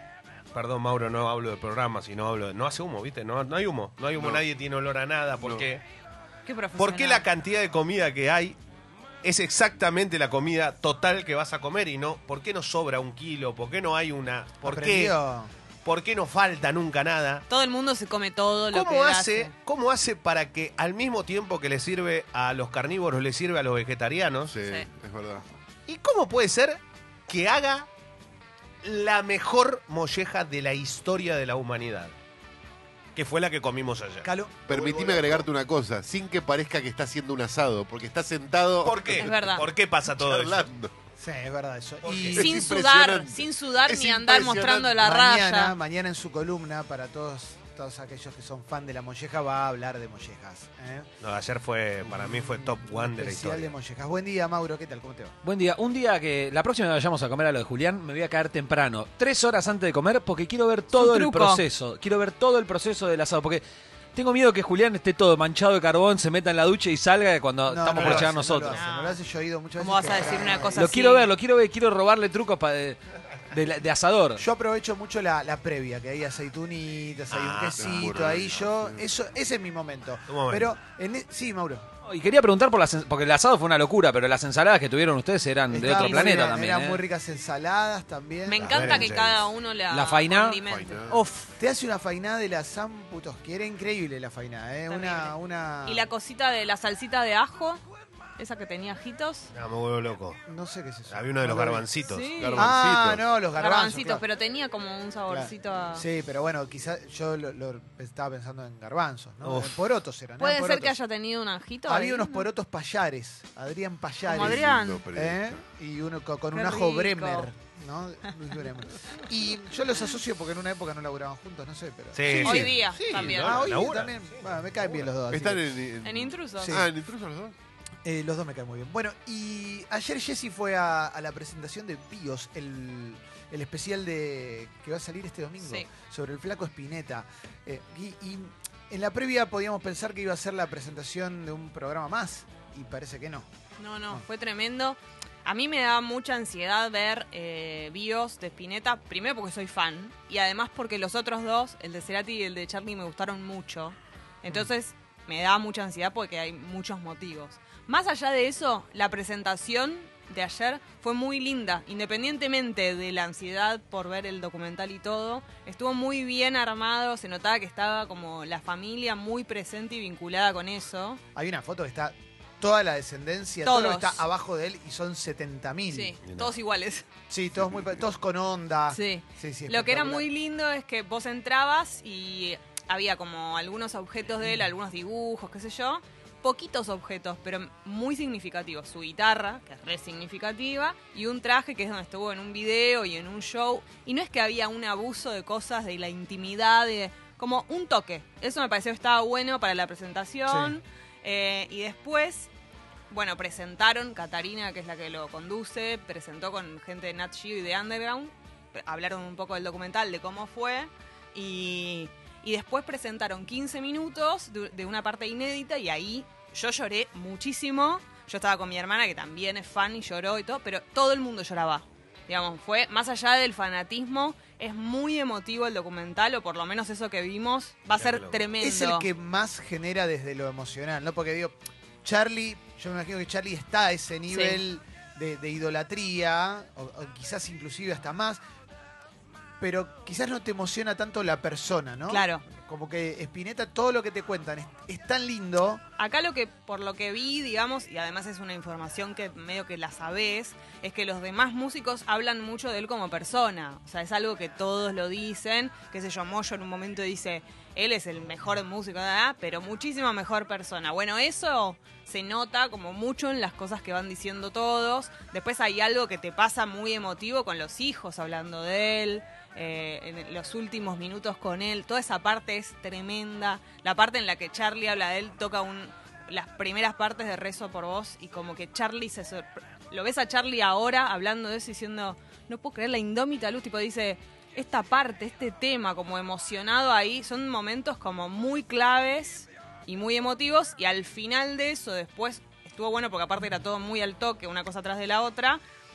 Perdón, Mauro, no hablo de programa, sino hablo de. No hace humo, ¿viste? No, no hay humo. No hay humo, No. nadie tiene olor a nada. ¿Por No. qué? Qué profesional. ¿Por qué la cantidad de comida que hay es exactamente la comida total que vas a comer y no? ¿Por qué no sobra un kilo? ¿Por qué no hay una? ¿Por qué? Aprendió. ¿Por qué no falta nunca nada? Todo el mundo se come todo lo que ¿Cómo hace, ¿Cómo hace para que al mismo tiempo que le sirve a los carnívoros, le sirve a los vegetarianos? Sí, Sí. es verdad. ¿Y cómo puede ser que haga la mejor molleja de la historia de la humanidad? Que fue la que comimos ayer. Calo, Permitime agregarte una cosa, sin que parezca que está haciendo un asado, porque está sentado ¿Por qué? Es verdad. ¿Por qué pasa todo eso? charlando. Sí, es verdad eso. ¿Por Y qué? Sin Es sudar, impresionante. sin sudar Es ni andar mostrando la mañana, raya. mañana en su columna, para todos, todos aquellos que son fan de la molleja, va a hablar de mollejas. ¿eh? No, ayer fue, para mí fue top Un one de la especial historia. de mollejas. Buen día, Mauro, ¿qué tal? ¿Cómo te va? Buen día. Un día que la próxima vez vayamos a comer a lo de Julián, me voy a caer temprano. Tres horas antes de comer porque quiero ver todo el truco. proceso. Quiero ver todo el proceso del asado. Porque tengo miedo que Julián esté todo manchado de carbón, se meta en la ducha y salga cuando No, estamos no por lo llegar hace, nosotros. No lo, hace, no lo hace, yo he ido muchas ¿Cómo veces vas a que- decir una Lo, cosa así? quiero ver, lo quiero ver, quiero robarle trucos pa- de, de la- de asador. Yo aprovecho mucho la, la previa, que hay aceitunitas, hay un Ah, quesito, seguro, ahí no, yo. sí. Eso, ese es mi momento. Tu momento. Pero, en e- sí, Mauro. Y quería preguntar por las. ens- Porque el asado fue una locura, pero las ensaladas que tuvieron ustedes eran de Estaban otro muy planeta ricas, también. Eran ¿eh? muy ricas ensaladas también. Me Darren encanta que James. cada uno la, La faina. condimente. Faina. Uf, te hace una fainada de las zamputos, que era increíble la fainada, ¿eh? Una, Terrible. una... Y la cosita de la salsita de ajo, esa que tenía ajitos. No, me vuelvo loco. No sé qué es eso. Había uno de los No lo vi. garbancitos. Sí. Garbanzo. Ah, Garbancitos. no, los garbanzos. Garbancitos, claro. pero tenía como un saborcito a... Sí, pero bueno, quizás yo lo, lo estaba pensando en garbanzos, ¿no? Uf. En porotos eran. Puede eran ser que porotos. haya tenido un ajito. ahí, Había unos ¿no? porotos payares, Adrián Payares. Como Adrián. Lindo periodista. ¿eh? Y uno co- con, Qué un ajo rico. Bremer, ¿no? Luis Bremer. Y yo los asocio porque en una época no laburaban juntos, no sé, pero. Sí, Hoy sí. día Sí, también. ¿no? Ah, oye, Laburan. también. Bueno, me caen bien los dos. así Están que- en, en- En intrusos. ¿Eh? Sí. Ah, en intrusos los dos. Eh, los dos me caen muy bien. Bueno, y ayer Jesse fue a, a la presentación de Bios, el, el especial de que va a salir este domingo Sí. sobre el flaco Spinetta. Eh, y, y en la previa podíamos pensar que iba a ser la presentación de un programa más, y parece que no. No, no, fue tremendo. A mí me da mucha ansiedad ver eh, bios de Spinetta, primero porque soy fan y además porque los otros dos, el de Cerati y el de Charlie, me gustaron mucho. Entonces me da mucha ansiedad porque hay muchos motivos. Más allá de eso, la presentación de ayer fue muy linda, independientemente de la ansiedad por ver el documental y todo, estuvo muy bien armado, se notaba que estaba como la familia muy presente y vinculada con eso. Hay una foto que está toda la descendencia, todo lo que Todos. está abajo de él y son 70.000. mil. Sí, todos iguales. Sí, todos, muy, pa- todos con onda. Sí. Sí, sí, Lo que era espectacular. muy lindo es que vos entrabas y había como algunos objetos de él, algunos dibujos, qué sé yo. Poquitos objetos, pero muy significativos. Su guitarra, que es re significativa, y un traje que es donde estuvo en un video y en un show. Y no es que había un abuso de cosas de la intimidad, de, como un toque. Eso me pareció que estaba bueno para la presentación. Eh, y después bueno, presentaron, Catarina, que es la que lo conduce, presentó con gente de Nat Geo y de Underground, pre- hablaron un poco del documental, de cómo fue, y, y después presentaron 15 minutos du- de, una parte inédita y ahí yo lloré muchísimo, yo estaba con mi hermana que también es fan y lloró y todo, pero todo el mundo lloraba. Digamos, fue más allá del fanatismo, es muy emotivo el documental, o por lo menos eso que vimos, va a Mirá qué ser loco. tremendo. Es el que más genera desde lo emocional, ¿no? Porque digo, Charlie, yo me imagino que Charlie está a ese nivel de, de idolatría, o, o quizás inclusive hasta más, pero quizás no te emociona tanto la persona, ¿no? Claro. Como que Spinetta, todo lo que te cuentan es, es tan lindo. Acá lo que, por lo que vi, digamos, y además es una información que medio que la sabés, es que los demás músicos hablan mucho de él como persona. O sea, es algo que todos lo dicen. Qué sé yo, Moyo en un momento dice, él es el mejor músico, ah, pero muchísima mejor persona. Bueno, eso se nota como mucho en las cosas que van diciendo todos. Después hay algo que te pasa muy emotivo con los hijos hablando de él. eh, en los últimos minutos con él, toda esa parte es tremenda. La parte en la que Charlie habla de él toca un, las primeras partes de Rezo por Vos y como que Charlie se sorpre- Lo ves a Charlie ahora hablando de eso y diciendo, no puedo creer la indómita luz, tipo dice, esta parte, este tema, como emocionado ahí, son momentos como muy claves y muy emotivos y al final de eso después estuvo bueno porque aparte era todo muy al toque, una cosa atrás de la otra.